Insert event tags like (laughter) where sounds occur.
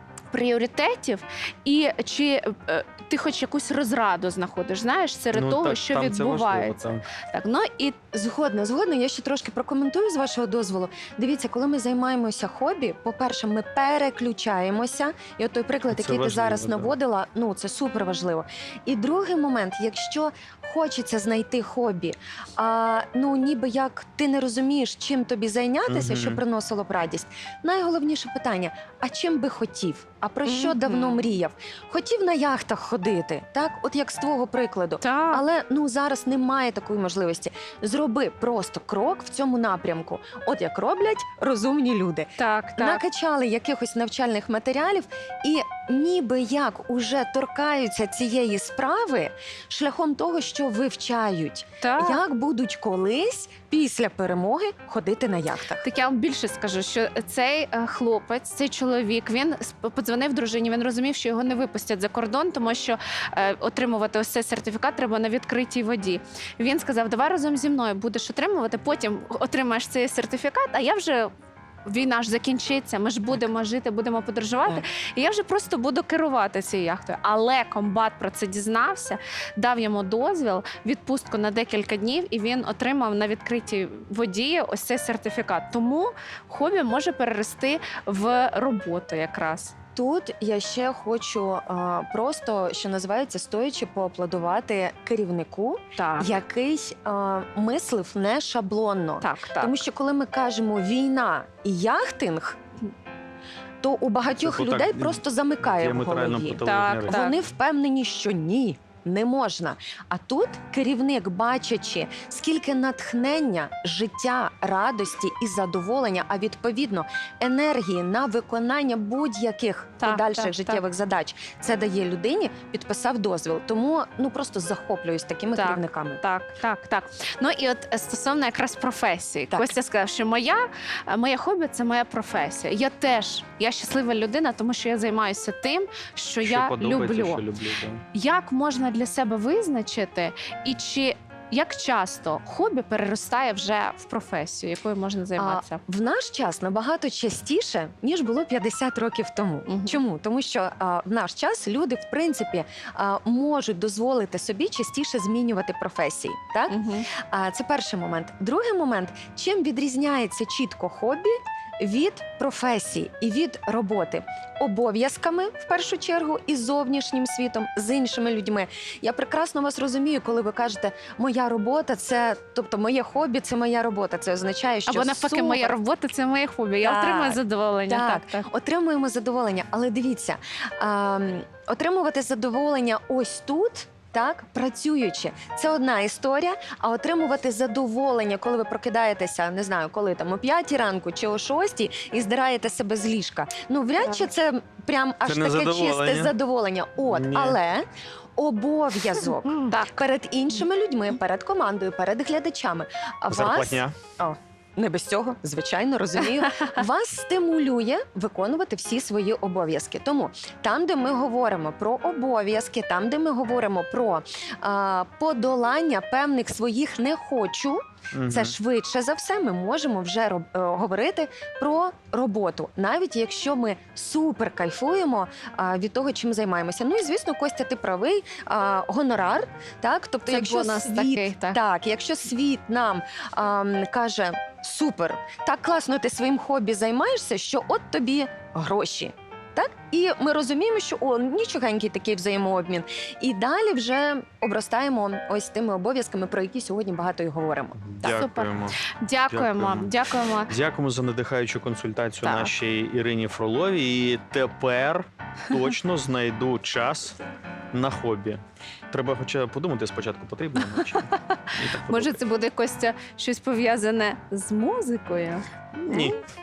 Пріоритетів і чи е, ти хоч якусь розраду знаходиш, знаєш, серед Ну, того, так, що там це відбувається. важливо, Так, ну і Згодна, згодна. Я ще трошки прокоментую з вашого дозволу. Дивіться, коли ми займаємося хобі, по-перше, ми переключаємося. І от той приклад, Це який ти важливо, зараз да. наводила, ну це супер важливо. І другий момент, якщо хочеться знайти хобі, а ну ніби як ти не розумієш, чим тобі зайнятися, Мгм. що приносило б радість. Найголовніше питання: а чим би хотів? А про що Мгм. давно мріяв? Хотів на яхтах ходити, так, от як з твого прикладу. так. Але ну зараз немає такої можливості. Зроби просто крок в цьому напрямку. От як роблять розумні люди. так, так. Накачали якихось навчальних матеріалів, і ніби як уже торкаються цієї справи шляхом того, що вивчають, так. як будуть колись після перемоги ходити на яхтах. Так я вам більше скажу, що цей е, хлопець, цей чоловік, він сп- подзвонив дружині. Він розумів, що його не випустять за кордон, тому що е, отримувати ось цей сертифікат треба на відкритій воді. Він сказав: Давай разом зі мною будеш отримувати. Потім отримаєш цей сертифікат, а я вже. Війна ж закінчиться, ми ж будемо жити, будемо подорожувати. І я вже просто буду керувати цією яхтою. Але комбат про це дізнався, дав йому дозвіл, відпустку на декілька днів, і він отримав на відкритій воді ось цей сертифікат. Тому хобі може перерости в роботу якраз. Тут я ще хочу а, просто, що називається, стоячи поаплодувати керівнику, Так, який а, мислив не шаблонно. так, так. Тому що коли ми кажемо війна і яхтинг, то у багатьох Це людей людей просто замикає в голові. Так, так. Вони впевнені, що ні. Не можна. А тут керівник, бачачи, скільки натхнення, життя, радості і задоволення, а відповідно енергії на виконання будь-яких Так, подальших так, життєвих задач, це дає людині, підписав дозвіл. Тому ну просто захоплююсь такими Так. керівниками. Так, так, так. Ну і от е, стосовно якраз професії, Так. Костя сказав, що моя е, моє хобі це моя професія. Я теж я щаслива людина, тому що я займаюся тим, що, Що я люблю. що люблю. да. Як можна для себе визначити, і чи як часто хобі переростає вже в професію, якою можна займатися? В наш час набагато частіше ніж було 50 років тому. Мгм. Чому? Тому що а, в наш час люди, в принципі, а, можуть дозволити собі частіше змінювати професії. Так, Мгм. а це перший момент. Другий момент: чим відрізняється чітко хобі від професії і від роботи обов'язками в першу чергу і зовнішнім світом з іншими людьми. Я прекрасно вас розумію, коли ви кажете, моя робота це, тобто моє хобі, це моя робота. Це означає, що Або навпаки, супер. моя робота це моє хобі. Я Так, отримую задоволення. так. Так, так. отримуємо задоволення. Але дивіться, ем, отримувати задоволення ось тут. Так, працюючи, це одна історія. А отримувати задоволення, коли ви прокидаєтеся, не знаю, коли там о п'ятій ранку чи о шостій, і здираєте себе з ліжка. Ну вряд чи це прям аж не таке чисте задоволення. От, Ні. але обов'язок (laughs) Так. перед іншими людьми, перед командою, перед глядачами. А вас Зарплатня. Не без цього, звичайно, розумію. (laughs) Вас стимулює виконувати всі свої обов'язки. Тому там, де ми говоримо про обов'язки, там, де ми говоримо про а, подолання певних своїх не хочу, Це швидше за все, ми можемо вже роб- е, говорити про роботу, навіть якщо ми супер кайфуємо а, від того, чим займаємося. Ну і звісно, Костя, ти правий. А, гонорар, так тобто, Це якщо бонус світ такий, так. так, якщо світ нам ам, каже супер, так класно ти своїм хобі займаєшся, що от тобі гроші. Так, і ми розуміємо, що о, нічогенький такий взаємообмін. І далі вже обростаємо ось тими обов'язками, про які сьогодні багато і говоримо. Дякуємо. Дякуємо, Дякуємо. дякуємо. Дякуємо за надихаючу консультацію Так. нашій Ірині Фроловій. І тепер точно знайду час на хобі. Треба хоча подумати спочатку, потрібно. чи ні. І так Може, подумати. це буде Костя щось пов'язане з музикою? Ні.